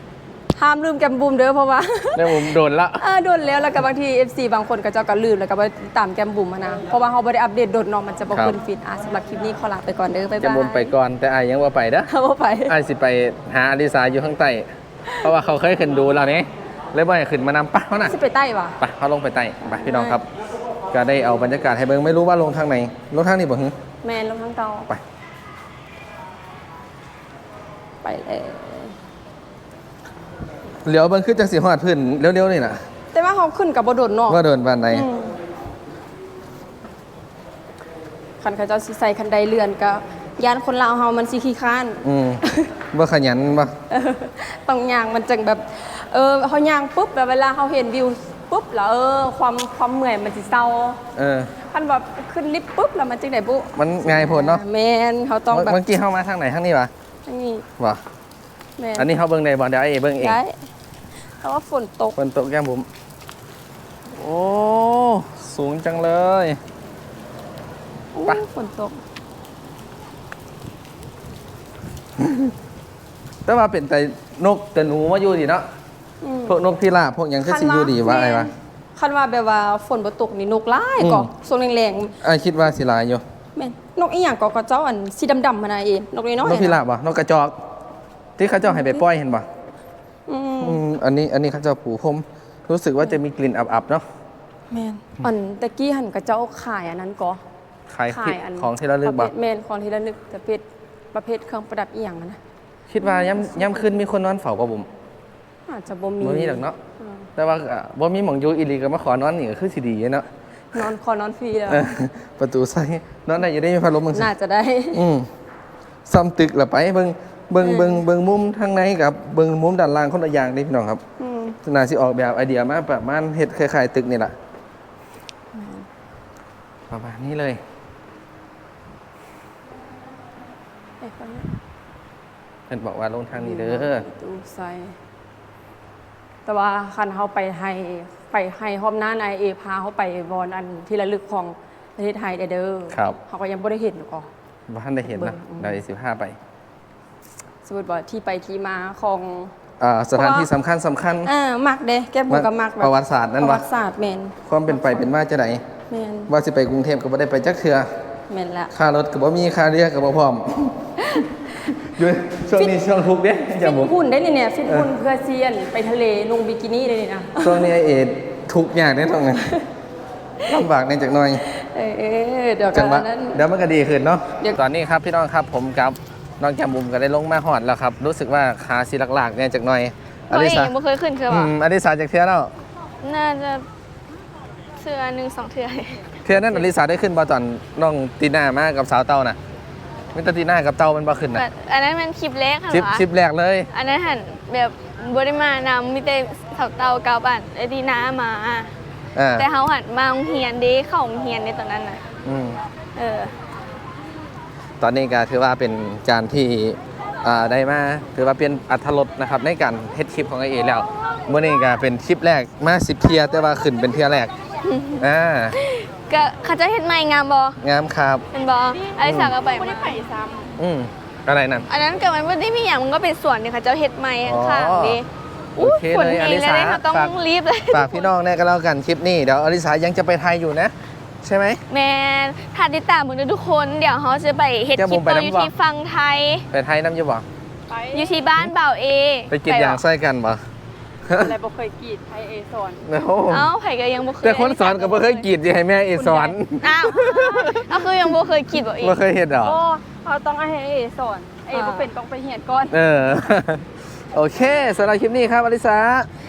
ห้ามลืมแกมบุมเด้อเพราะว่า ได้ผมโดนละ เออโดนแล้วแล้วก็บางที FC บางคนก็เจ้าก็ลืมแล้วก็บ่ตามแกมบุมมานะเพราะว่าเขาบ่ได้อัปเดตโดนเนาะมันจะบ่ขึ้นฟีดอะสำหรับคลิปนี้ขอลาไปก่อนเด้อบ๊ายบายจะมุมไปก่อนแต่อายยังว่าไปเด้อเอาบ่ไป อายสิไปหาอลิสาอยู่ข้างใต้ เพราะว่าเขาเคยขึ้นดูเราเนี้เลยบ่อยขึ้นมานำปะเขาน่ะ สิไปใต้ว่ะ ไปเขาลงไปใต้ไปพี่น้องครับ ก็ได้เอาบรรยากาศให้เบิ่งไม่รู้ว่าลงทางไหน ลงทางนี้บ่ฮึ แม่นลงทางเตาไป ไปเลย เหลียวเบิ่งขึ้นจังสิฮอดพื้นเร็วๆนี่น่ะแต่ว่าเขาขึ้นกับบ่โดนเนาะว่าโดนบานไหนอืมคันเขาเจ้าสิใส่คันใดเรือนก็ยานคนลาวเฮามันสิขี้ค้าน อืมบ่ขยันบ่เออต้องย่างมันจังแบบ เออเขาย่างปุ๊บแล้วเวลาเขาเห็นวิวปุ๊บแล้วเออความความเมื่อยมันสิเศร้าเออ คันแบบขึ้นลิฟต์ปุ๊บแล้วมันจังไดบุมันง่ายโพดเนาะแมนเขาต้องแบบเมื่อกี้เข้ามาทางไหนทางนี้วะอันนี้บ่ แมนอันนี้เขาเบิ่งได้บ่เดี๋ยวไอ้เบิ่งเอง ได้ เพราะว่าฝนตกฝนตกแก้มผม โอ้ สูงจังเลยอู้ไปฝนตก แต่ว่าเป็นแต่นกแต่หนูมาอยู่ดีเนาะอืมพวกนกพิราบพวกหยังก็สิอยู่ดีว่าไอ้วะ คันว่าแบบว่าฝนบ่ตกนี่นกหลายอืมก่อส่วนแรงไอ้คิดว่าสิหลายอยู่ๆแม่นนกอีหยังก็ก็เจ้าอันสีดำๆมาน่ะเองนกน้อยๆนกพิราบบ่นกกระจอก ที่เขาเจ้าให้ไปปล่อยเห็นบ่ อืมอืมอันนี้อันนี้เขาเจ้าปูพรมรู้สึกว่าจะมีกลิ่นอับๆเนาะแม่นอันตะกี้หันก็เจ้าขายอันนั้นก็ขายขายอันของที่ระลึกปบ่ระเภทแม่นของที่ระลึกประเภทประเภทเครื่องประดับอีหยังอะนะคิดว่าย่ำย่ำขึ้นมีคนนอนเฝ้าบ่บุ๋มอาจจะบ่มีบ่มีดอกเนาะอืมแต่ว่าก็บ่มีหม่องอยู่อีหลีก็มาขอนอนนี่ก็คือสิดีเนาะนอนคอนอนฟรีแล้วเออประตูใส่นอนได้อยู่ได้มีพัดลมมึงสิ น่าจะได้ อืมซ้ำตึกละไปเบิ่ง เบิ่งเบิ่งเบิ่งมุมทางในกับเบิ่งมุมด้านล่างคนละอย่างนี่พี่น้องครับอืมน่าสิออกแบบไอเดียมาประมาณเฮ็ดคล้ายๆตึกนี่แหละประมาณนี้เลยไอ้คนนี้เพิ่นบอกว่าลงทางนี้เด้อตู้ใส่แต่ว่าคันเฮาไปไทยไปไทยพร้อมหน้านายเอพาเขาไปบอนอันที่ระลึกของประเทศไทยเด้อครับเขาก็ยังบ่ได้เห็นหรอกก็บ่ทันได้เห็นนะเบิ่งเดี๋ยวสิพาไปส มมุติว่าที่ไปที่มาของอ่าสถานที่สำคัญสำคัญอ่ามักเด้แก้มบุกก็มักแบบประวัติศาสตร์นั่นประวะวัติศาสตร์แม่นความเป็นไปเป็นมาจะไหนแม่นว่าสิไปกรุงเทพก็บ่ได้ไปจักเทื่อแม่นละ ค่ารถก็บ่มีค่าเรือก็บ่พร้อมอยู่ช่วงนี้ช่วงทุกข์เด้อย่าฟิตผมหุ่นได้นี่เนี่ยฟิตหุ่นเพื่อเซียนไปทะเลนุ่งบิกินี่ได้นี่นะช่วงนี้ไอ้เอดทุกข์ยากแน่ตรงนั้นลำบากในจักหน่อย เออเดี๋ยวจักังนหวะนั้น เดี๋ยวมันก็ดีขึ้นเนาะ เดี๋ยว ตอนนี้ครับพี่น้องครับผมกับ น้องแกมบุมก็ได้ลงมาหอดแล้วครับ รู้สึกว่าขาสีหลักๆเนี่ยจากหน่อยอเขาเอลิงสายังไม่เคยขึ้นเคยอืว่ะมอลิสาจากเทียแล้วน่าจะเสื้อหนึ่งสองเทือเทียนั้นอลิสาได้ขึ้นบอตอนน้องตีน่ามากับสาวเต้าน่ะมิตรตีน่ากับเต้ามันบ่ขึ้นแบนะบอันนั้นมันคลิปเล็กค่ะชิปวะชิปแรกเลย อันนั้นหันแบบบริมานำมีแต่เสาเตาเกาบันไอ้ดีน้ามาอ่าแต่เขาหันมาโรงเฮียนเด้เข้าโรงเฮียนในตอนนั้นน่ะอืมเออ ตอนนี้ก็ถือว่าเป็นการที่อ่าได้มาถือว่าเป็นอัธรสนะครับในการเฮ็ดคลิปของไอเอแล้วเมื่อนี้ก็เป็นคลิปแรกมาสิบเทียแต่ว่าขึ้นเป็นเทียแรกอ่าก็เขาจะเห็นไม้งามบองามครับเป็นบออลิสาก็ไปมาอืมอะไรนั่นอันนั้นเกิดมันไม่ได้มีอย่างมันก็เป็นส่วนเนี่ยเขาจะเห็ดไม้ข้างๆดิโอเคฝนเลยเฮอลิเลยสานะเขาต้องฝากรีบเลยฝากพี่น้องแน่ก็แล้วกันคลิปนี้เดี๋ยวอลิสายังจะไปไทยอยู่นะ ใช่ไหม แมนถ้าติดตามมึงทุกคน เดี๋ยวเขาจะไปเฮ็ดเดี๋ยวคลิผปมไปต่อน้ำอยู่บ่ ที่ฟังไทย ไปไทยน้ำอยู่บ่อยู่ที่บ้านเบาเอไปกินอย่างไส้กันบ่อะไรบ่เคยกรีดไทยเอสอนโอ้โหเอ้าไผ่ก็ยังบ่เคยแต่คนสอนก็บ่เคยกรีดสิให้แม่เอสอนอ้าวเอาคือยังบ่เคยคิดบ่เอง บ่เคยเห็นหรอ โอ้เขาต้องให้เอสอนเอบ่เป็นต้องไปเหียนก่อน เออ โอเคสำหรับคลิปนี้ครับอลิสา